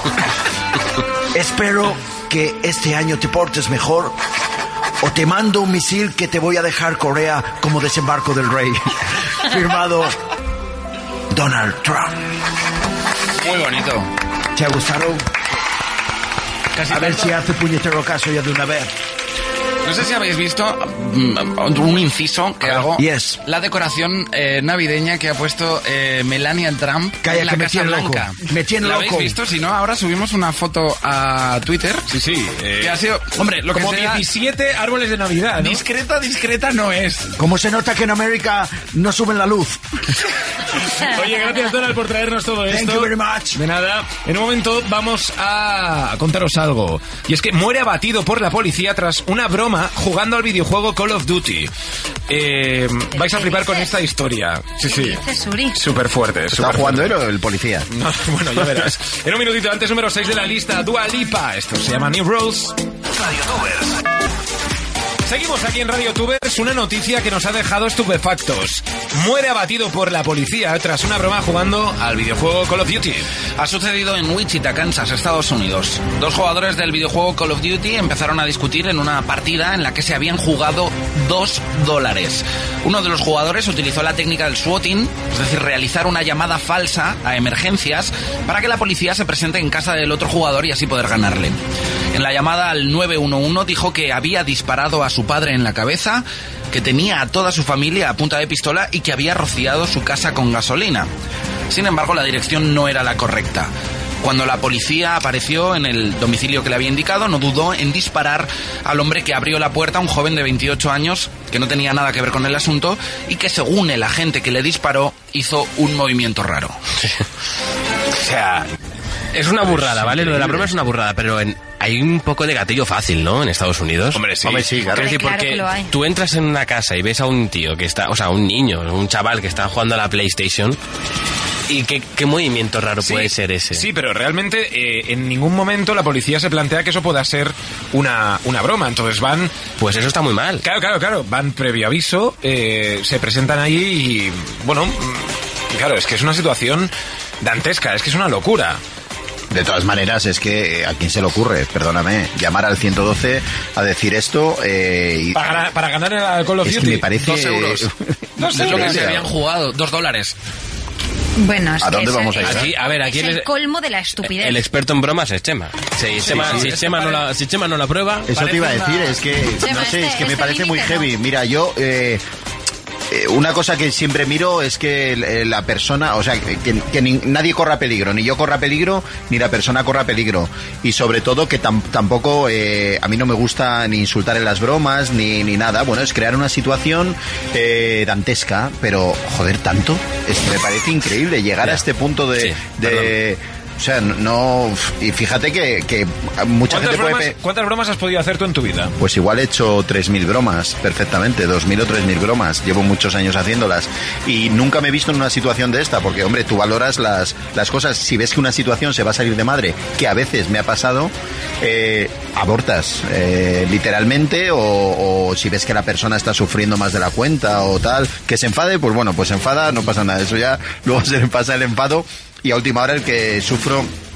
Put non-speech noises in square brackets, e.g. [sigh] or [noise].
Espero que este año te portes mejor o te mando un misil que te voy a dejar Corea como desembarco [laughs] del rey. Firmado Donald Trump. Muy bonito. ¿Te ha gustado? a ver si hace puñetero caso ya de una vez. No sé si habéis visto mm, un inciso que Oh. hago. Yes. La decoración eh, navideña que ha puesto eh, Melania Trump Calla, en la que me Casa tiene loco. Blanca. Me tiene ¿La habéis loco. visto? Si no, ahora subimos una foto a Twitter. Sí, sí. eh, Que ha sido, hombre, lo que como sea, 17 árboles de Navidad, ¿no? discreta, discreta no es. Como se nota que en América no suben la luz. [laughs] Oye, gracias Donald por traernos todo esto. Thank you very much. De nada. En un momento vamos a contaros algo. Y es que muere abatido por la policía tras una broma jugando al videojuego Call of Duty. Eh, vais a qué flipar con dices? esta historia. Sí, sí. Dice Suri. Súper fuerte. Está jugando él o el policía. [laughs] No, bueno, ya verás. En un minutito antes, número 6 de la lista, Dua Lipa. Esto se llama New Rules. Seguimos aquí en Radio Tubers, una noticia que nos ha dejado estupefactos. Muere abatido por la policía tras una broma jugando al videojuego Call of Duty. Ha sucedido en Wichita, Kansas, Estados Unidos. Dos jugadores del videojuego Call of Duty empezaron a discutir en una partida en la que se habían jugado dos dólares. Uno de los jugadores utilizó la técnica del swatting, es decir, realizar una llamada falsa a emergencias para que la policía se presente en casa del otro jugador y así poder ganarle. En la llamada al 911 dijo que había disparado a su padre en la cabeza, que tenía a toda su familia a punta de pistola y que había rociado su casa con gasolina. Sin embargo, la dirección no era la correcta. Cuando la policía apareció en el domicilio que le había indicado, no dudó en disparar al hombre que abrió la puerta, un joven de 28 años que no tenía nada que ver con el asunto y que según el agente que le disparó hizo un movimiento raro. O sea, es una burrada, ¿vale? Lo de la broma es una burrada, pero en- hay un poco de gatillo fácil, ¿no? En Estados Unidos. Hombre, sí. Hombre, sí, claro. Quiero decir, Hombre, claro que lo hay. porque tú entras en una casa y ves a un tío que está, o sea, un niño, un chaval que está jugando a la PlayStation. ¿Y qué, qué movimiento raro puede ser ese? Sí, pero realmente eh, en ningún momento la policía se plantea que eso pueda ser una, una broma. Entonces van Pues eso está muy mal. Claro, claro, claro. Van previo aviso, eh, se presentan allí y. Bueno, mm, claro, es que es una situación dantesca, es que es una locura. De todas maneras, es que eh, a quién se le ocurre, perdóname, llamar al 112 a decir esto eh, y... Para, ganar- para ganar el alcohol of Es que Duty. me parece... Dos euros. [laughs] No Es lo que se increíble. habían jugado, dos dólares. Bueno, es ¿A que dónde es- vamos a es- llegar? Aquí, a ver, aquí es el, el colmo de la estupidez. el experto en bromas es Chema. Si Chema, si Chema no, la, si Chema no la prueba... Eso te parece iba a una- decir, es que, Chema, no sé, es este- que me este parece muy límite, ¿no? heavy. Mira, yo eh, eh, una cosa que siempre miro es que eh, la persona, o sea, que, que ni- nadie corra peligro, ni yo corra peligro, ni la persona corra peligro. Y sobre todo que tam- tampoco, eh, a mí no me gusta ni insultar en las bromas, ni, ni nada. Bueno, es crear una situación eh, dantesca, pero joder, tanto. Es- me parece increíble llegar a este punto de... de- o sea, no... Y fíjate que, que mucha ¿Cuántas gente puede... bromas, pe- cuántas bromas has podido hacer tú en tu vida? pues igual he hecho 3.000 bromas, perfectamente, 2.000 o 3.000 bromas. Llevo muchos años haciéndolas. Y nunca me he visto en una situación de esta, porque, hombre, tú valoras las, las cosas. Si ves que una situación se va a salir de madre, que a veces me ha pasado, eh, abortas, eh, literalmente, o, o si ves que la persona está sufriendo más de la cuenta o tal, que se enfade, pues bueno, pues se enfada, no pasa nada. Eso ya luego [laughs] se le pasa el enfado. Y a última hora el que sufro